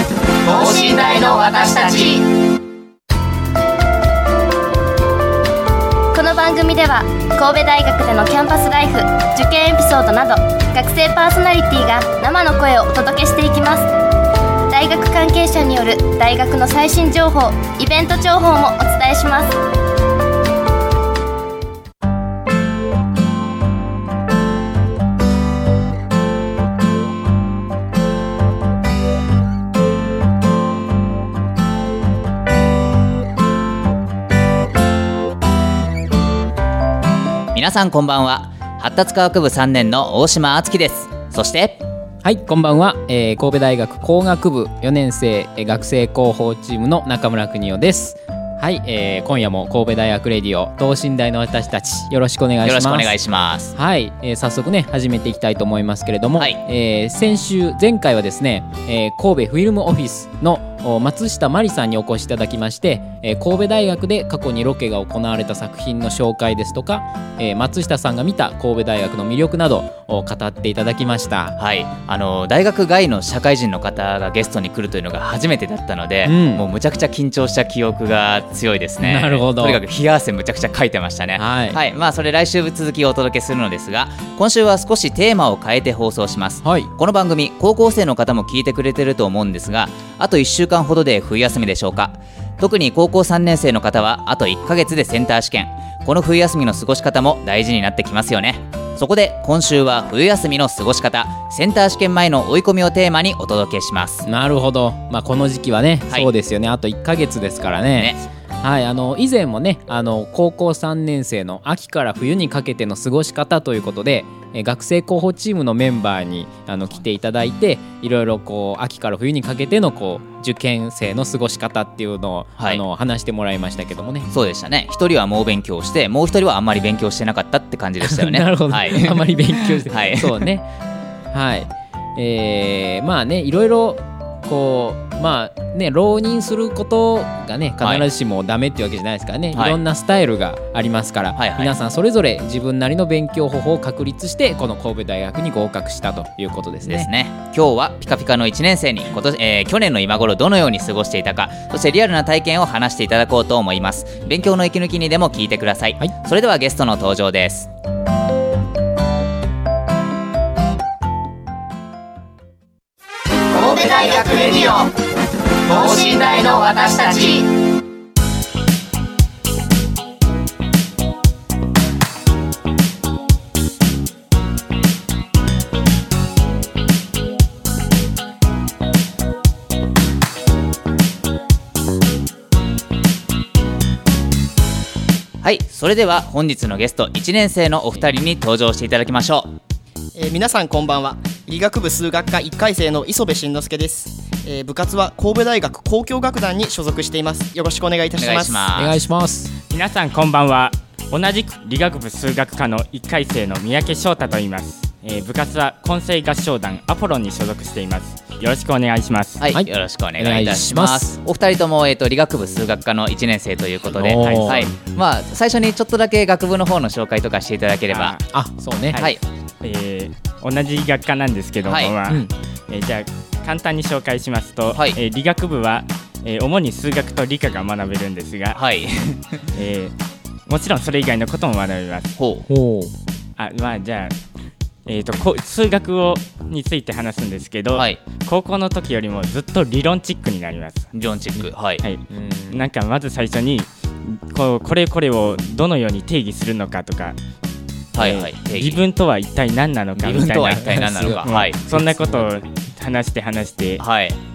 等身大の私たちこの番組では神戸大学でのキャンパスライフ受験エピソードなど学生パーソナリティが生の声をお届けしていきます大学関係者による大学の最新情報イベント情報もお伝えします皆さんこんばんは発達科学部3年の大島敦樹ですそしてはい、こんばんは、えー神戸大学工学部4年生、えー学生広報チームの中村邦夫です。はい、えー今夜も神戸大学レディオ等身大の私たちよろしくお願いよしろましす。くお願いしますはい、えー早速ね始めていきたいと思いますけれども、はいえー先週前回はですね、えー神戸フィルムオフィスのお松下真理さんにお越しいただきまして、えー神戸大学で過去にロケが行われた作品の紹介ですとか、えー松下さんが見た神戸大学の魅力などを語っていただきました。はいあの大学外の社会人の方がゲストに来るというのが初めてだったので、うんもうむちゃくちゃ緊張した記憶が強いですねなるほどとにかく冷や汗むちゃくちゃかいてましたねはいまあそれ来週続きをお届けするのですが今週は少しテーマを変えて放送しますはい、この番組高校生の方も聞いてくれてると思うんですがあと1週間ほどで冬休みでしょうか特に高校3年生の方はあと1ヶ月でセンター試験この冬休みの過ごし方も大事になってきますよねそこで今週は冬休みの過ごし方センター試験前の追い込みをテーマにお届けしますなるほど、まあ、この時期はね、はいそうですよねあと1ヶ月ですからねねはい、あの以前もねあの高校3年生の秋から冬にかけての過ごし方ということでえ学生候補チームのメンバーにあの来ていただいていろいろこう秋から冬にかけてのこう受験生の過ごし方っていうのを、はいあの話してもらいましたけどもね。そうでしたね一人は猛勉強してもう一人はあんまり勉強してなかったって感じでしたよね なるほど、はいあまり勉強し て、はい そうねはいえー、まあねいろいろこうまあね浪人することがねはい必ずしもダメっていうわけじゃないですからね、はいい、ろんなスタイルがありますから、はいはい皆さんそれぞれ自分なりの勉強方法を確立してこの神戸大学に合格したということですね。ですね今日はピカピカの1年生に今年、えー去年の今頃どのように過ごしていたかそしてリアルな体験を話していただこうと思います勉強の息抜きにでも聞いてください、はいそれではゲストの登場です神戸大学レディオ等身大の私たちはいそれでは本日のゲスト1年生のお二人に登場していただきましょうえー皆さんこんばんは理学部数学科1回生の磯部慎之介です、えー部活は神戸大学交響楽団に所属していますよろしくお願いいたおし願まいすしますお願いします。皆さんこんばんは同じく理学部数学科の1回生の三宅翔太と言います、えー部活は混声合唱団アポロンに所属していますよろしくお願いします、はい、はいよろしくお願いいたします。お二人とも、えっ、と、理学部数学科の一年生ということで、おはい、ーまあ、最初にちょっとだけ学部の方の紹介とかしていただければ。あそうね、はい、いえー同じ学科なんですけども、はいまあうんえーじゃあ簡単に紹介しますと、はいえー理学部は、えー主に数学と理科が学べるんですが、はい、えーもちろんそれ以外のことも学べますほう、ほうあまあじゃあえー、とこう数学をについて話すんですけど、はい、高校の時よりもずっと理論チックになります。ジョンチック、はい、はい、うんなんかまず最初にこうこれこれをどのように定義するのかとか、はい、はいえー、定義自分とは一体何なのか自み分たとはい一体何なのか、な、はいうん、そんなことを話して話して、はい、